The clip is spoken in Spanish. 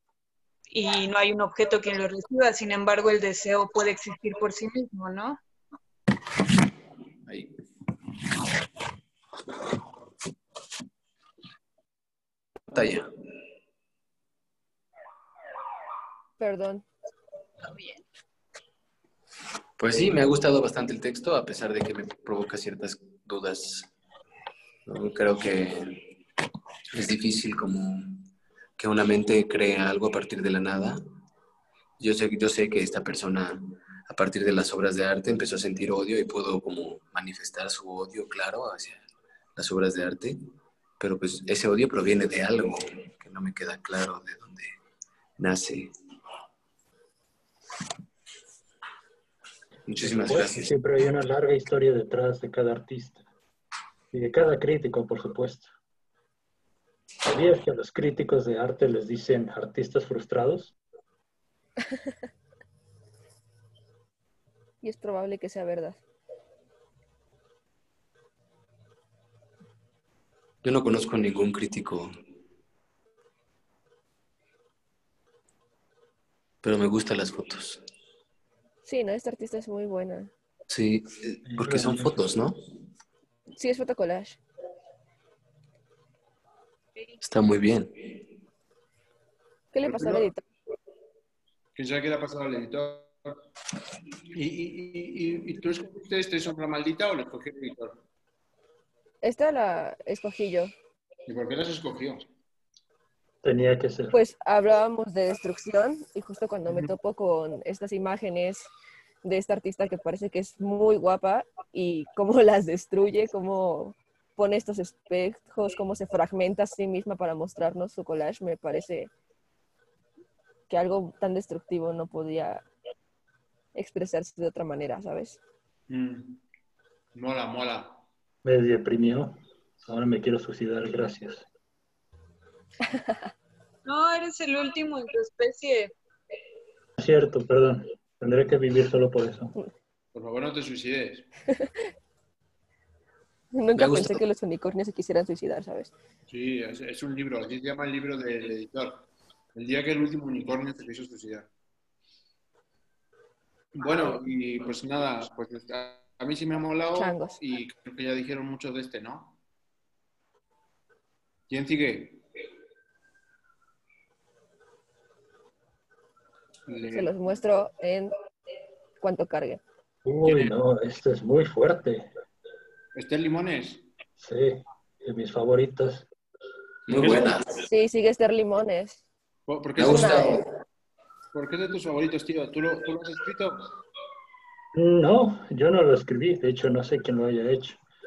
y no hay un objeto que lo reciba, sin embargo el deseo puede existir por sí mismo, ¿no? Ahí. Pantalla. Perdón. Está bien. Pues sí, me ha gustado bastante el texto, a pesar de que me provoca ciertas dudas. ¿no? Creo que es difícil como que una mente crea algo a partir de la nada. Yo sé, yo sé que esta persona, a partir de las obras de arte, empezó a sentir odio y pudo como manifestar su odio, claro, hacia las obras de arte, pero pues ese odio proviene de algo que no me queda claro de dónde nace. Muchísimas Pues, gracias. Siempre hay una larga historia detrás de cada artista y de cada crítico, por supuesto. ¿Sabías que a los críticos de arte les dicen artistas frustrados? Y es probable que sea verdad. Yo no conozco ningún crítico. Pero me gustan las fotos. Sí, no, esta artista es muy buena. Sí, eh, porque son fotos, ¿no? Sí, es fotocollage. Está muy bien. ¿Qué le pasó al editor? que ya que le ha pasado al editor. ¿Y, y- y- y- y tú escogiste este sombra maldita o lo escogió el editor? Esta la escogí yo. ¿Y por qué las escogió? Tenía que ser. Pues hablábamos de destrucción y justo cuando me topo con estas imágenes de esta artista que parece que es muy guapa y cómo las destruye, cómo pone estos espejos, cómo se fragmenta a sí misma para mostrarnos su collage, me parece que algo tan destructivo no podía expresarse de otra manera, ¿sabes? Mm. Mola, mola. Me deprimió. Ahora me quiero suicidar, gracias. No, eres el último en tu especie. Es Cierto, perdón. Tendré que vivir solo por eso. Por favor, no te suicides. Nunca gusta. pensé que los unicornios se quisieran suicidar, ¿sabes? Sí, es, es un libro. Así se llama el libro del editor. El día que el último unicornio se quiso suicidar. Bueno, y pues nada, pues a, a mí sí me ha molado Changos. y creo que ya dijeron mucho de este, ¿no? ¿Quién sigue? Le- Se los muestro en cuanto cargue. Uy, no, esto es muy fuerte. Esther Limones. Sí, de mis favoritas. Muy buena. Sí, sigue Esther Limones. ¿Por, por qué Me ha es, gusta. gustado. por qué es de tus favoritos, tío? ¿Tú lo, tú lo has escrito? No, yo no lo escribí, de hecho no sé quién lo haya hecho,